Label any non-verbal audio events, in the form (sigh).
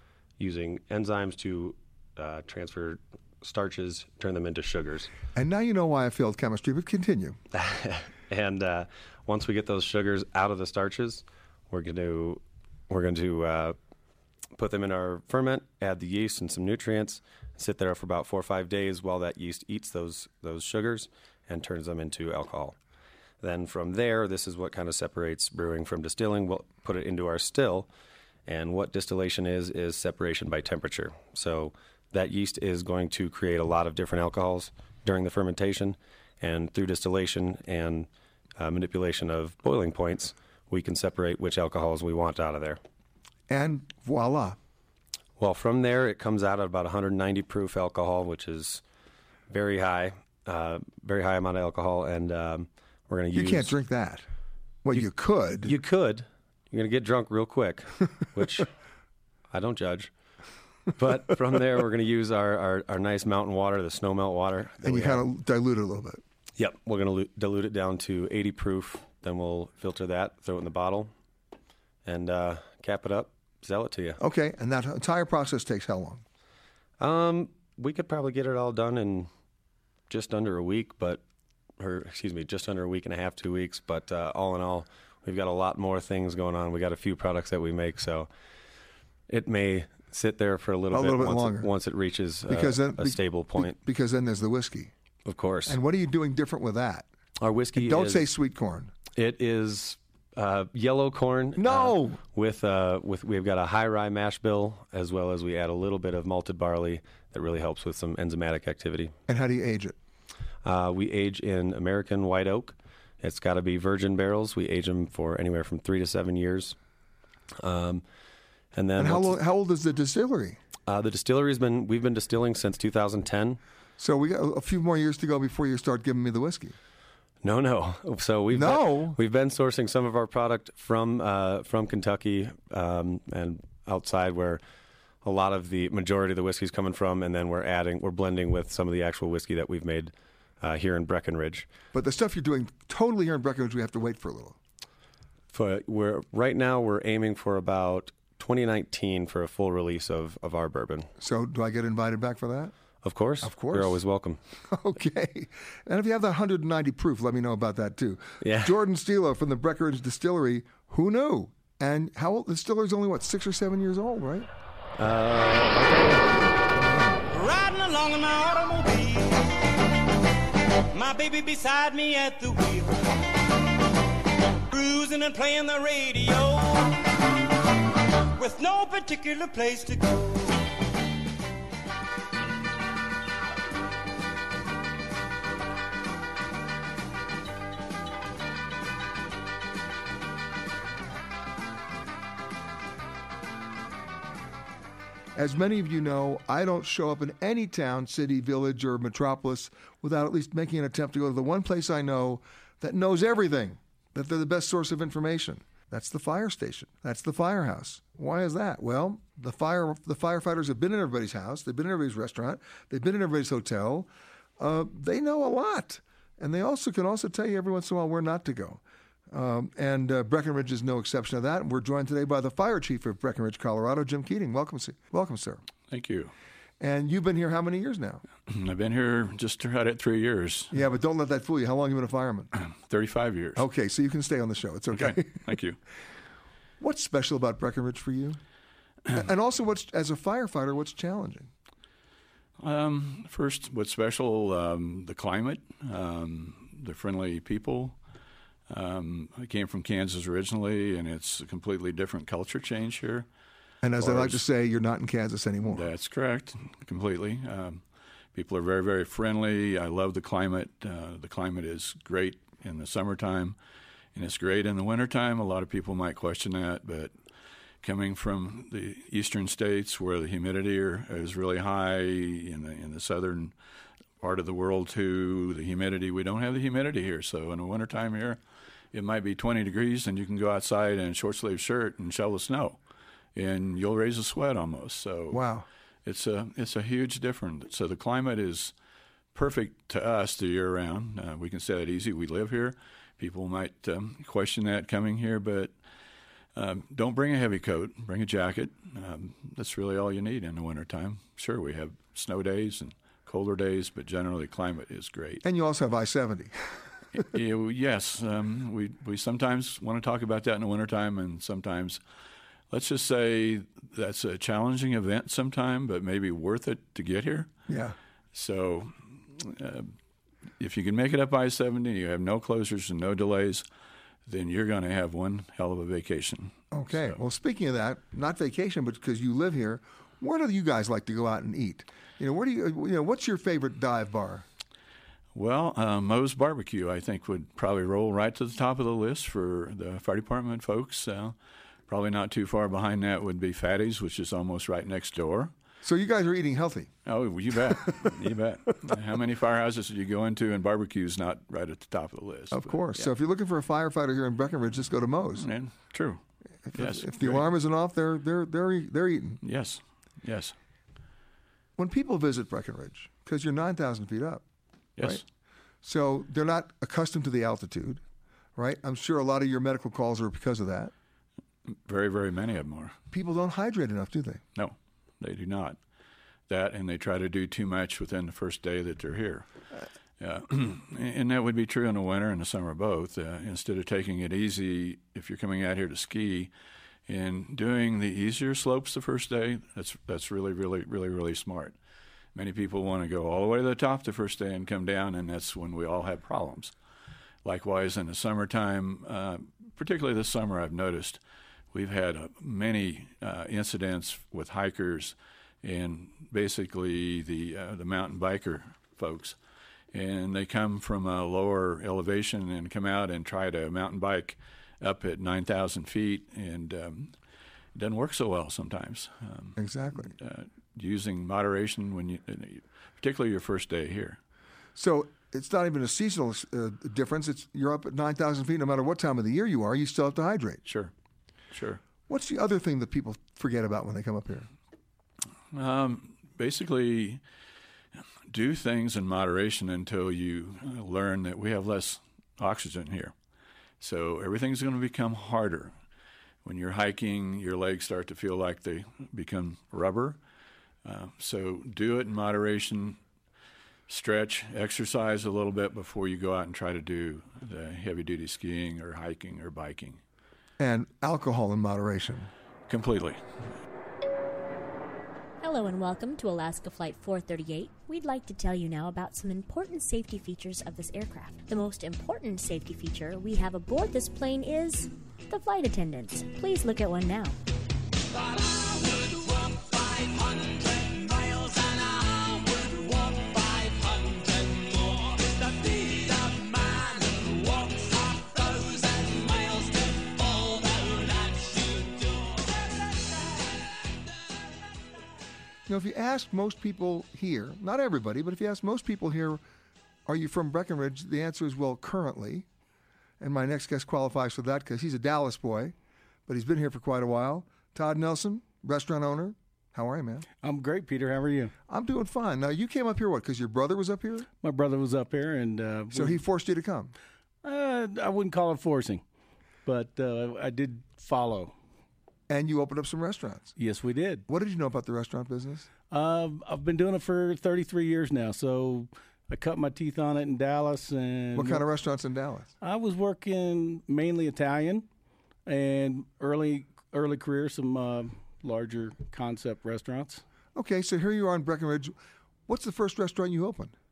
using enzymes to uh, transfer starches, turn them into sugars. And now you know why I failed chemistry, but continue. And uh, once we get those sugars out of the starches, we're going to we're going to uh, put them in our ferment, add the yeast and some nutrients, sit there for about four or five days while that yeast eats those those sugars and turns them into alcohol. Then from there, this is what kind of separates brewing from distilling. We'll put it into our still, and what distillation is is separation by temperature. So that yeast is going to create a lot of different alcohols during the fermentation, and through distillation and uh, manipulation of boiling points, we can separate which alcohols we want out of there. And voila. Well, from there, it comes out at about 190 proof alcohol, which is very high, uh, very high amount of alcohol, and um, we're going to You use. can't drink that. Well, you, could. You could. You're going to get drunk real (laughs) quick, which I don't judge. But from there, we're going to use our, our, our nice mountain water, the snowmelt water. that and we you kind of dilute it a little bit. Yep, we're going to lu- dilute it down to 80 proof. Then we'll filter that, throw it in the bottle, and uh, cap it up, sell it to you. Okay. And that entire process takes how long? Um, we could probably get it all done in just under a week, but or excuse me, just under a week and a half, two weeks. But uh, all in all, we've got a lot more things going on. We got a few products that we make, so it may sit there for a little A bit, little bit once longer. It, once it reaches uh, Because then- a be- stable be- point. because then there's the whiskey. of course, And what are you doing different with that? our whiskey. Don't is- say sweet corn. it is uh, yellow corn. No. uh, with uh, with we've got a high rye mash bill as well as we add a little bit of malted barley that really helps with some enzymatic activity. And how do you age it? Uh, we age in American white oak. It's got to be virgin barrels. We age them for anywhere from three to seven years. Um, and then And how, once- lo- how old is the distillery? uh, the distillery's been we've been distilling since 2010. So we got a a few more years to go before you start giving me the whiskey. No, no. (laughs) So we've No? been, we've been sourcing some of our product from uh, from Kentucky um, and outside where a lot of the majority of the whiskey's coming from, and then we're adding we're blending with some of the actual whiskey that we've made uh, here in Breckenridge. But the stuff you're doing totally here in Breckenridge, we have to wait for a little. For we're right now we're aiming for about 2019 for a full release of of our bourbon. So do I get invited back for that? (laughs) Of course, Of course. you're always welcome. Okay. And if you have the 190 proof, let me know about that too. Yeah. Jordan Steele from the Breckenridge Distillery. Who knew? And how old? The distillery's only, what, six or seven years old, right? Riding along in my automobile. My baby beside me at the wheel. Cruising and playing the radio. With no particular place to go. As many of you know, I don't show up in any town, city, village, or metropolis without at least making an attempt to go to the one place I know that knows everything, that they're the best source of information. That's the fire station. That's the firehouse. Why is that? Well, the fire the firefighters have been in everybody's house, they've been in everybody's restaurant, they've been in everybody's hotel. Uh, they know a lot, and they also can also tell you every once in a while where not to go. Um, and uh, Breckenridge is no exception to that. And we're joined today by the fire chief of Breckenridge, Colorado, Jim Keating. Welcome, sir. Welcome, sir. Thank you. And you've been here how many years now? (clears throat) I've been here just right at three years, Yeah, but don't let that fool you. How long you been a (clears throat) fireman? 35 years. Okay, so you can stay on the show. It's okay. Thank you. (laughs) what's special about Breckenridge for (clears throat) you? A- and also, what's as a firefighter, what's challenging? Um, first, what's special? Um, the climate, um, the friendly people. Um, I came from Kansas originally, and it's a completely different culture change here. And as I Or like to say, you're not in Kansas anymore. That's correct, completely. Um, people are very, very friendly. I love the climate. Uh, the climate is great in the summertime, and it's great in the wintertime. A lot of people might question that, but coming from the eastern states where the humidity are, is really high, in the, in the southern part of the world too, the humidity, we don't have the humidity here. So in the wintertime here, it might be 20 degrees, and you can go outside in a short sleeve shirt and shovel snow, and you'll raise a sweat almost. So Wow. it's a it's a huge difference. So the climate is perfect to us the year round. Uh, we can say that easy. We live here. People might um, question that coming here, but um, don't bring a heavy coat. Bring a jacket. Um, that's really all you need in the wintertime. Sure, we have snow days and colder days, but generally climate is great. And you also have I 70. (laughs) Yeah, well, yes, um, we we sometimes want to talk about that in the wintertime, and sometimes, let's just say that's a challenging event sometime, but maybe worth it to get here. (laughs) Yeah. So, uh, if you can make it up I seventy, you have no closures and no delays, then you're going to have one hell of a vacation. Okay. Well, speaking of that, not vacation, but because you live here, where do you guys like to go out and eat? You know, where do you, you know, what's your favorite dive bar? Well, uh, Moe's Barbecue, I think, would probably roll right to the top of the list for the fire department folks. Uh, probably not too far behind that would be Fatty's, which is almost right next door. So you guys are eating healthy. Oh, well, you bet. you bet. (laughs) How many firehouses did you go into and barbecue's not right at the top of the list? Of course. So if you're looking for a firefighter here in Breckenridge, just go to Moe's. True. If, Yes, if the great. alarm isn't off, they're they're they're they're eating. Yes. Yes. When people visit Breckenridge, because you're nine thousand feet up, Yes. right? So they're not accustomed to the altitude, right? I'm sure a lot of your medical calls are because of that. Very, very many of them are. People don't hydrate enough, do they? No, they do not. That and they try to do too much within the first day that they're here. Uh, (clears throat) and that would be true in the winter and the summer both. Uh, instead of taking it easy, if you're coming out here to ski and doing the easier slopes the first day, that's that's really, really, really, really smart. Many people want to go all the way to the top the first day and come down, and that's when we all have problems. Likewise, in the summertime, uh, particularly this summer, I've noticed we've had uh, many uh, incidents with hikers and basically the uh, the mountain biker folks, and they come from a lower elevation and come out and try to mountain bike up at nine thousand feet, and um, it doesn't work so well sometimes. Um, exactly. using moderation when you, particularly your first day here. So it's not even a seasonal uh, difference. It's you're up at nine thousand feet, no matter what time of the year you are. You still have to hydrate. Sure, sure. What's the other thing that people forget about when they come up here? Um, basically, do things in moderation until you uh, learn that we have less oxygen here. So everything's going to become harder. When you're hiking, your legs start to feel like they become rubber. Uh, so do it in moderation stretch, exercise a little bit before you go out and try to do the heavy duty skiing or hiking or biking. And alcohol in moderation. Completely. Hello and welcome to Alaska Flight 438. We'd like to tell you now about some important safety features of this aircraft. The most important safety feature we have aboard this plane is the flight attendants. Please look at one now. You know, if you ask most people here, not everybody, but if you ask most people here, are you from Breckenridge? The answer is, well, currently. And my next guest qualifies for that because he's a Dallas boy, but he's been here for quite a while. Todd Nelson, restaurant owner. How are you, man? I'm great, Peter. How are you? I'm doing fine. Now, you came up here, what, because your brother was up here? My brother was up here, and. Uh, so he forced you to come? Uh, I wouldn't call it forcing, but uh, I did follow and you opened up some restaurants. Yes, we did. What did you know about the restaurant business? Uh, I've been doing it for 33 years now. So I cut my teeth on it in Dallas. And what kind of restaurants in Dallas? I was working mainly Italian, and early early career some uh, larger concept restaurants. Okay, so here you are in Breckenridge. What's the first restaurant you opened?